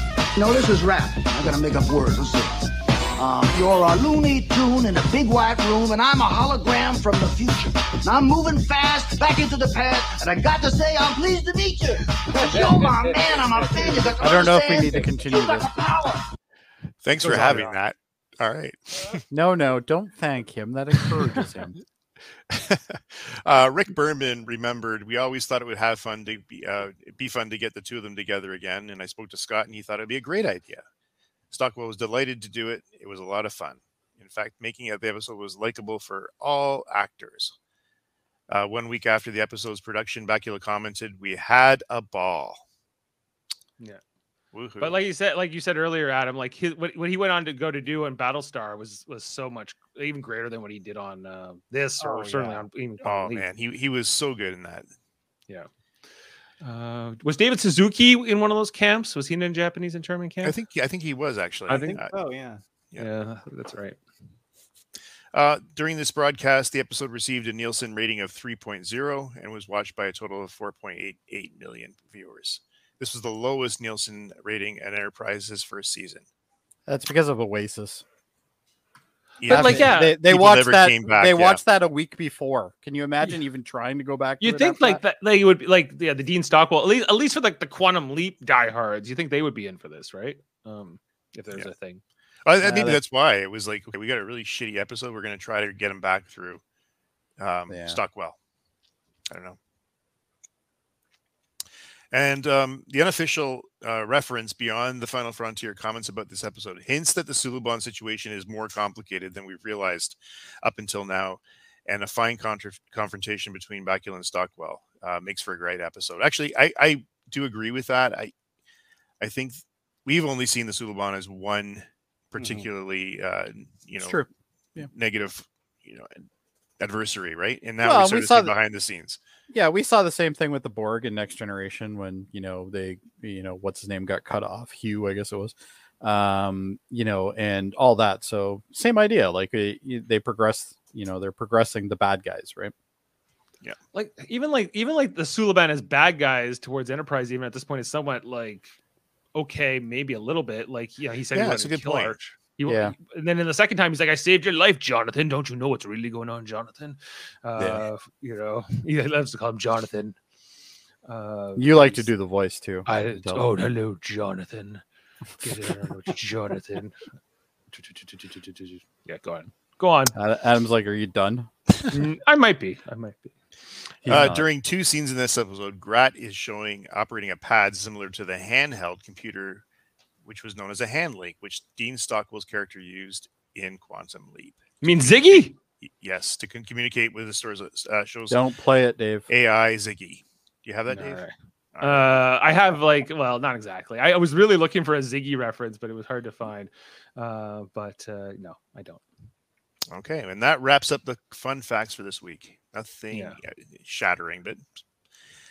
No, this is rap. I gotta make up words. Let's see. Um, you're a Looney Tune in a big white room, and I'm a hologram from the future. Now I'm moving fast back into the past, and I got to say I'm pleased to meet you. 'Cause you're my man. I'm a fan. You got to I don't know if we understand. need to continue You got this. the power. Thanks for Goes on and having on. that. All right. No, no, don't thank him. That encourages him. uh, Rick Berman remembered we always thought it would have fun to be, uh, be fun to get the two of them together again. And I spoke to Scott, and he thought it'd be a great idea. Stockwell was delighted to do it. It was a lot of fun. In fact, making it the episode was likable for all actors. Uh, one week after the episode's production, Bakula commented, "We had a ball." Yeah. Woohoo. But like you said, like you said earlier, Adam, like his, what, what he went on to go to do on Battlestar was was so much even greater than what he did on uh, this, or Oh, certainly yeah. on even. oh Quantum Leap. man, he he was so good in that. Uh, was David Suzuki in one of those camps? Was he in a Japanese internment camp? I think I think he was actually. I think Uh, Oh yeah. yeah. yeah, that's right. Uh, during this broadcast, the episode received a Nielsen rating of 3.0 and was watched by a total of 4.88 million viewers. This was the lowest Nielsen rating at Enterprise's first season. That's because of Oasis. But, like, They- yeah, they, they people watched never that. came back, they yeah. watched that a week before. Can you imagine even trying to go back? to You it think after like that? that, like it would be like yeah, the Dean Stockwell at least, at least for like the Quantum Leap diehards. You think they would be in for this, right? Um, if there's Yeah. a thing. I, I Yeah, think they- that's why it was like, okay, we got a really shitty episode. We're going to try to get him back through um, Yeah. Stockwell. I don't know. And um, the unofficial uh, reference beyond the Final Frontier comments about this episode hints that the Suluban situation is more complicated than we've realized up until now. And a fine contra- confrontation between Bakula and Stockwell uh, makes for a great episode. Actually, I, I do agree with that. I I think we've only seen the Suluban as one particularly, uh, you Mm-hmm. It's know, true. Yeah. negative, you know, adversary, right? And now Well, we start we to saw see the- behind the scenes. Yeah, we saw the same thing with the Borg in Next Generation when you know they, you know, what's his name got cut off, Hugh, I guess it was, um, you know, and all that. So same idea, like they, they progress, you know, they're progressing the bad guys, right? like even like even like the Suliban as bad guys towards Enterprise, even at this point, is somewhat like okay, maybe a little bit. Like yeah, he said Yeah, he that's wanted to a good kill point. Arch. He, wa- Yeah. And then in the second time, he's like, "I saved your life, Jonathan. Don't you know what's really going on, Jonathan?" Uh, You know, he loves to call him Jonathan. Uh, You like to he's- do the voice too. I can tell. oh hello, Jonathan. Get in there, with Jonathan. Yeah, go on, go on. Ad- Adam's like, are you done? Mm, I might be. I might be. He's Uh, not. during two scenes in this episode, Grat is showing operating a pad similar to the handheld computer, which was known as a hand link, which Dean Stockwell's character used in Quantum Leap. I mean, Ziggy. Y- Yes, to con- communicate with the stores, uh, shows don't play it, Dave. AI Ziggy. Do you have that, All Dave? right. All right. Uh, I have like, well, not exactly. I, I was really looking for a Ziggy reference, but it was hard to find. Uh, but uh, no, I don't. Okay, and that wraps up the fun facts for this week. Nothing Yeah. uh, shattering, but